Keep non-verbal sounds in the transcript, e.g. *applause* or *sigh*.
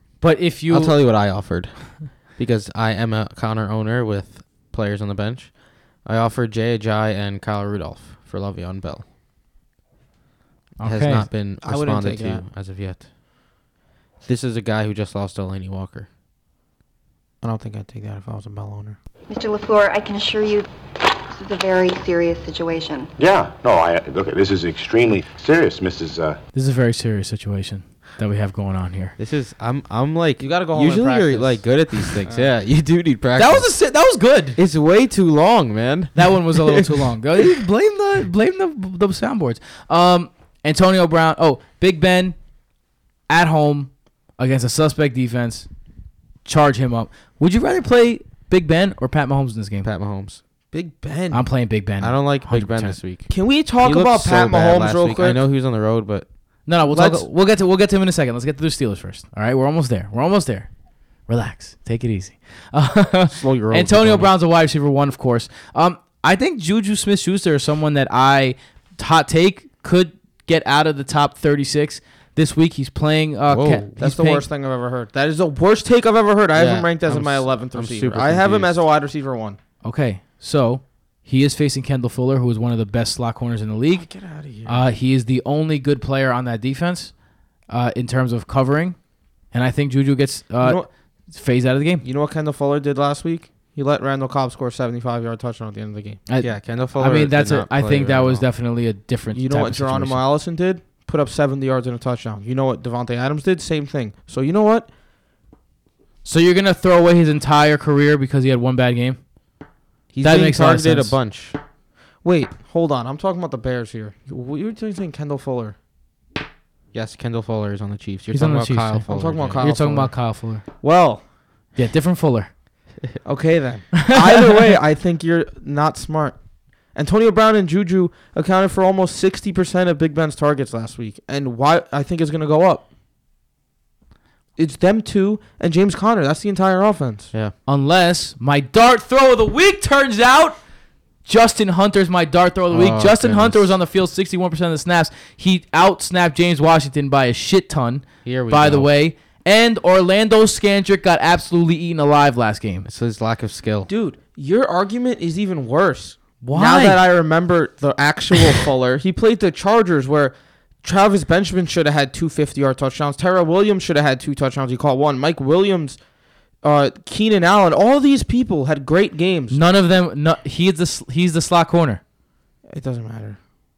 But if you, I'll tell you what I offered *laughs* because I am a Connor owner with players on the bench. I offered Jay Ajay and Kyle Rudolph for Le'Veon Bell. okay. Has not been I wouldn't responded take to that. as of yet. This is a guy who just lost Delaney Walker. I don't think I'd take that if I was a Bell owner. Mr. LaFleur, I can assure you this is a very serious situation. Yeah, no, I, look, this is extremely serious, Mrs., uh, this is a very serious situation that we have going on here. This is I'm I'm like You gotta go home and Usually you're practice. like good *laughs* at these things. yeah, you do need practice. That was a si- that was good. It's way too long, man. That one was a little *laughs* too long. Go- blame the blame the the soundboards. Um, Antonio Brown. Oh, Big Ben at home against a suspect defense. Charge him up. Would you rather play Big Ben or Pat Mahomes in this game? Pat Mahomes. Big Ben. I'm playing Big Ben. I don't like Big Ben 100%. this week. Can we talk He looked about so Pat bad Mahomes last real week. quick? I know he was on the road, but No, no, we'll talk, Let's- we'll get to we'll get to him in a second. Let's get to the Steelers first. All right, we're almost there. We're almost there. Relax. Take it easy. *laughs* Slow your roll, Antonio Tony. Brown's a wide receiver one, of course. Um, I think Juju Smith Schuster is someone that I hot take could get out of the top thirty six this week. He's playing. Uh, Whoa, Ke- that's he's That's the playing- worst thing I've ever heard. That is the worst take I've ever heard. I have Yeah, him ranked as I'm my s- 11th I'm receiver. super I have him confused. as a wide receiver one. Okay, so he is facing Kendall Fuller, who is one of the best slot corners in the Ah, league. Get out of here. Uh, he is the only good player on that defense uh, in terms of covering, and I think Juju gets uh, You know what- phased out of the game. You know what Kendall Fuller did last week? He let Randall Cobb score a 75 yard touchdown at the end of the game. I- yeah, Kendall Fuller. I mean, did that's a. not I play think that very was well. definitely a different. You know type what of Geronimo situation. Allison did? Put up 70 yards and a touchdown. You know what Devontae Adams did? Same thing. So you know what? So you're gonna throw away his entire career because he had one bad game? He's That being makes a lot of targeted a, sense. bunch. Wait, hold on. I'm talking about the Bears here. You you were saying Kendall Fuller. Yes, Kendall Fuller is on the Chiefs. You're He's on talking the Chiefs, about Kyle yeah. I'm Fuller. talking about Jay. Kyle you're talking Fuller. about Kyle Fuller. Well, Yeah, different Fuller. okay then. Either way, I think you're not smart. Antonio Brown and Juju accounted for almost 60% of Big Ben's targets last week. And why I think it's going to go up. It's them two and James Conner. That's the entire offense. Yeah. Unless my dart throw of the week turns out Justin Hunter's my dart throw of the week. Oh, Justin goodness. Hunter was on the field 61% of the snaps. He out snapped James Washington by a shit ton. Here we by the go. way. And Orlando Skandrick got absolutely eaten alive last game. It's his lack of skill. Dude, your argument is even worse. Now Why? that I remember the *laughs* actual Fuller, he played the Chargers where Travis Benjamin should have had two 50 yard touchdowns. Tara Williams should have had two touchdowns. He caught one. Mike Williams, uh, Keenan Allen, all these people had great games. None of them no, he's the s- he's the slot corner. It doesn't matter.